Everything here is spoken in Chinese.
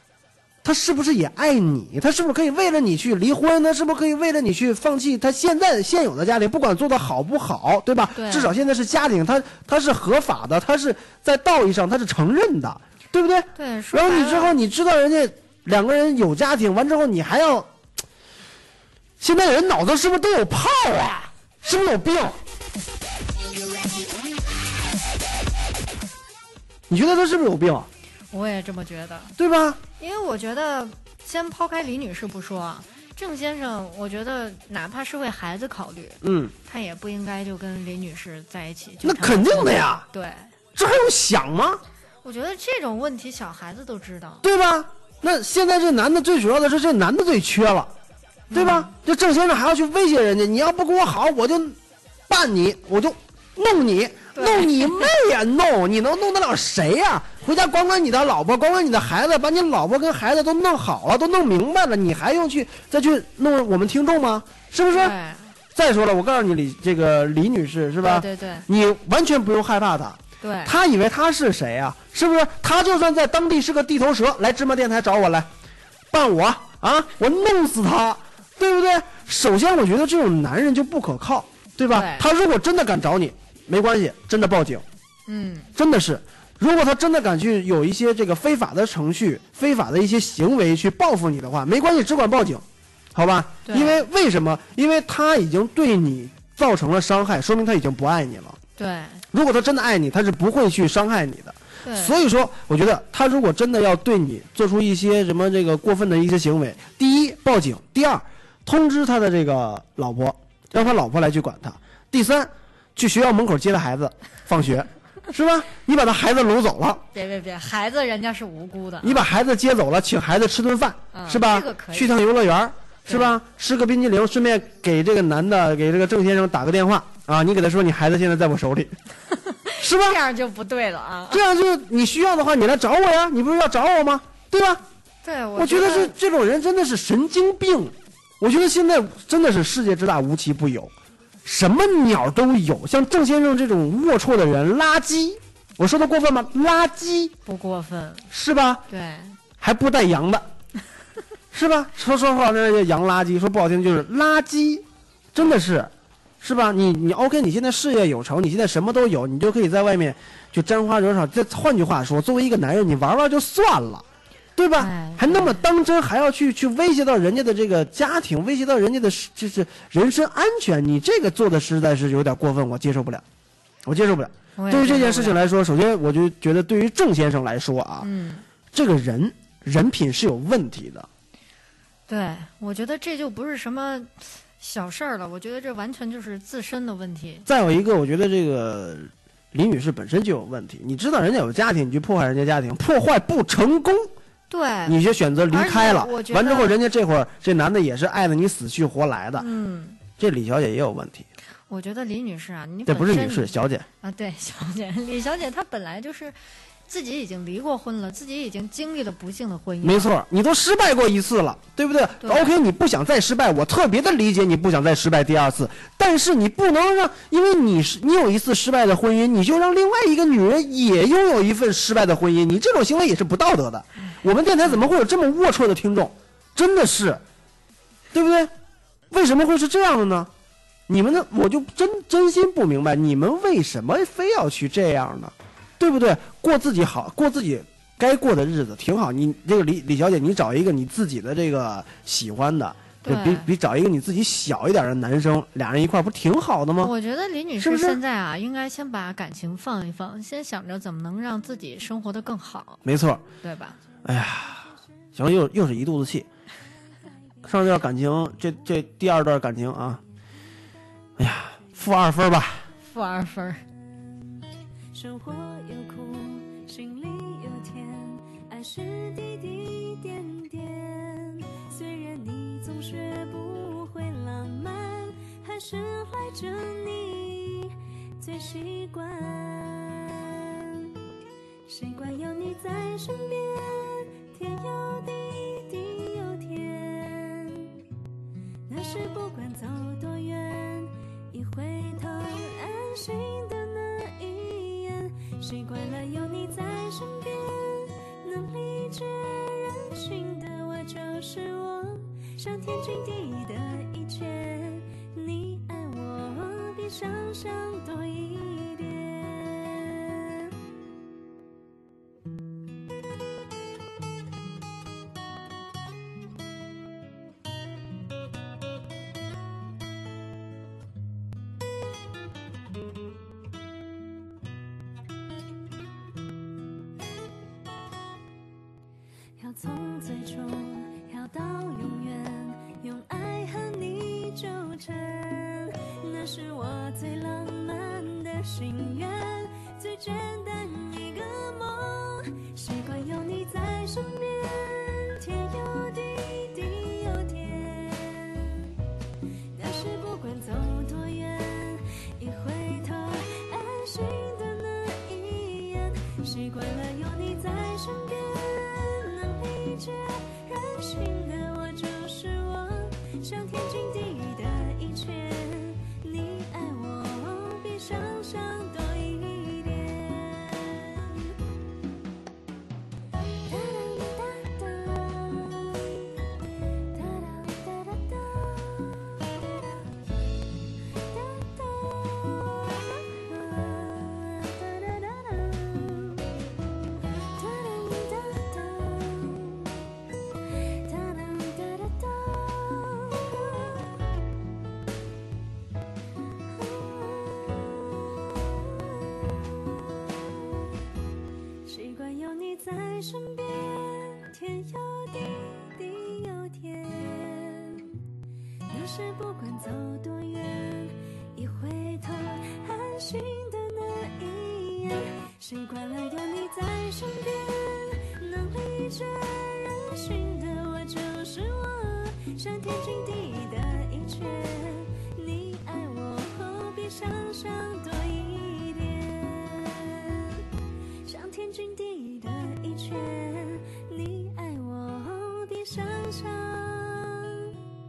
他是不是也爱你？他是不是可以为了你去离婚？他是不是可以为了你去放弃他现在现有的家庭？不管做的好不好，对吧？对至少现在是家庭，他他是合法的，他是在道义上他是承认的，对不对？对，说然后白你了之后你知道人家两个人有家庭，完之后你还要，现在人脑子是不是都有泡啊？是不是有病？你觉得他是不是有病？啊我也这么觉得，对吧？因为我觉得先抛开李女士不说啊，郑先生，我觉得哪怕是为孩子考虑，嗯，他也不应该就跟李女士在一起。就那谈肯定婚的了呀。对，这还用想吗？我觉得这种问题小孩子都知道。对吧？那现在这男的最主要的是这男的最缺了，对吧？嗯这郑先生还要去威胁人家，你要不跟我好，我就办你，我就弄你，对弄你妹呀！弄你能弄得了谁呀、回家管管你的老婆，管管你的孩子，把你老婆跟孩子都弄好了，都弄明白了，你还用去再去弄我们听众吗？是不是？对再说了，我告诉你，李这个李女士是吧？对对你完全不用害怕她。对他以为他是谁啊？是不是？他就算在当地是个地头蛇，来芝麻电台找我来，办我啊！我弄死他，对不对？首先，我觉得这种男人就不可靠，对吧？对他如果真的敢找你，没关系，真的报警，嗯，真的是。如果他真的敢去有一些这个非法的程序、非法的一些行为去报复你的话，没关系，只管报警，好吧？对因为为什么？因为他已经对你造成了伤害，说明他已经不爱你了。对如果他真的爱你，他是不会去伤害你的。对，所以说，我觉得他如果真的要对你做出一些什么这个过分的一些行为，第一报警，第二通知他的这个老婆，让他老婆来去管他，第三去学校门口接他孩子放 学，是吧？你把他孩子掳走了，别别别，孩子人家是无辜的。你把孩子接走了，请孩子吃顿饭，嗯是吧？这个可以去趟游乐园儿，对是吧？吃个冰激凌，顺便给这个男的，给这个郑先生打个电话啊！你给他说，你孩子现在在我手里， 是吧？这样就不对了啊！这样就是你需要的话，你来找我呀，你不是要找我吗？对吧？对，我觉得这这种人真的是神经病。我觉得现在真的是世界之大无奇不有，什么鸟都有。像郑先生这种龌龊的人，垃圾，我说的过分吗？垃圾不过分，是吧？对，还不带洋的，是吧？说说好听叫洋垃圾，说不好听就是垃圾，真的是，是吧？你你 OK，你现在事业有成，你现在什么都有，你就可以在外面就沾花惹草。这换句话说，作为一个男人，你玩玩就算了。对吧哎？还那么当真，还要去去威胁到人家的这个家庭，威胁到人家的是就是人身安全，你这个做的实在是有点过分，我接受不了，我接受不了。我也对于这接件受事不情了，来说，首先我就觉得，对于郑先生来说啊，嗯，这个人人品是有问题的。对，我觉得这就不是什么小事儿了，我觉得这完全就是自身的问题。再有一个，我觉得这个林女士本身就有问题。你知道人家有家庭，你去破坏人家家庭，破坏不成功，对，你就选择离开了哎而且我。觉得完之后，人家这会儿这男的也是爱的你死去活来的。嗯，这李小姐也有问题，我觉得李女士啊，你这本不是身女士，小姐。啊，对，小姐，李小姐她本来就是自己已经离过婚了，自己已经经历了不幸的婚姻，没，错，你都失败过一次了，对不对对 o k 你不想再失败，我特别的理解你不想再失败第二次，但是你不能让，因为你是你有一次失败的婚姻，你就让另外一个女人也拥有一份失败的婚姻，你这种行为也是不道德的。我们电台怎么会有这么龌龊的听众？真的是，对不对？为什么会是这样的呢？你们的我就真真心不明白，你们为什么非要去这样呢？对不对？过自己好，过自己该过的日子挺好。你这个李李小姐，你找一个你自己的这个喜欢的，就对比比找一个你自己小一点的男生，俩人一块儿不挺好的吗？我觉得李女是不士是现在啊，应该先把感情放一放，先想着怎么能让自己生活的更好，没错，对吧？行，又又是一肚子气。上段感情，这这第二段感情啊，哎呀，负二分吧。负二分儿，生活有苦，心里有甜，爱是滴滴点点。虽然你总学不会浪漫，还是赖着你最习惯。习惯有你在身边，天有地，地有天。那时不管走多远，一回头安心的那一眼，习惯了有你在身边，能理解任性的我就是我，上天经地义的一切，你爱我比想象多一点。要从最初，要到永远，用爱和你纠缠，那是我最浪漫的心愿，最简单一个梦，习惯有你在身边，天有地，地有天。但是不管走多远，一回头安心的那一眼，习惯了有你在身边，能理解任性的我就是我，像天经地义的一切，你爱我比想象多一点。哒哒哒哒，哒哒哒哒哒，哒哒哒哒，哒哒哒哒，哒哒哒哒。习惯有你在身边，天有地，地有天。那时不管走多远，一回头安心的那一眼，习惯了有你在身边，能理解任性的我就是我，像天经地义的一切。你爱我比想象多一点。像天经地义的一切，你爱我比想象。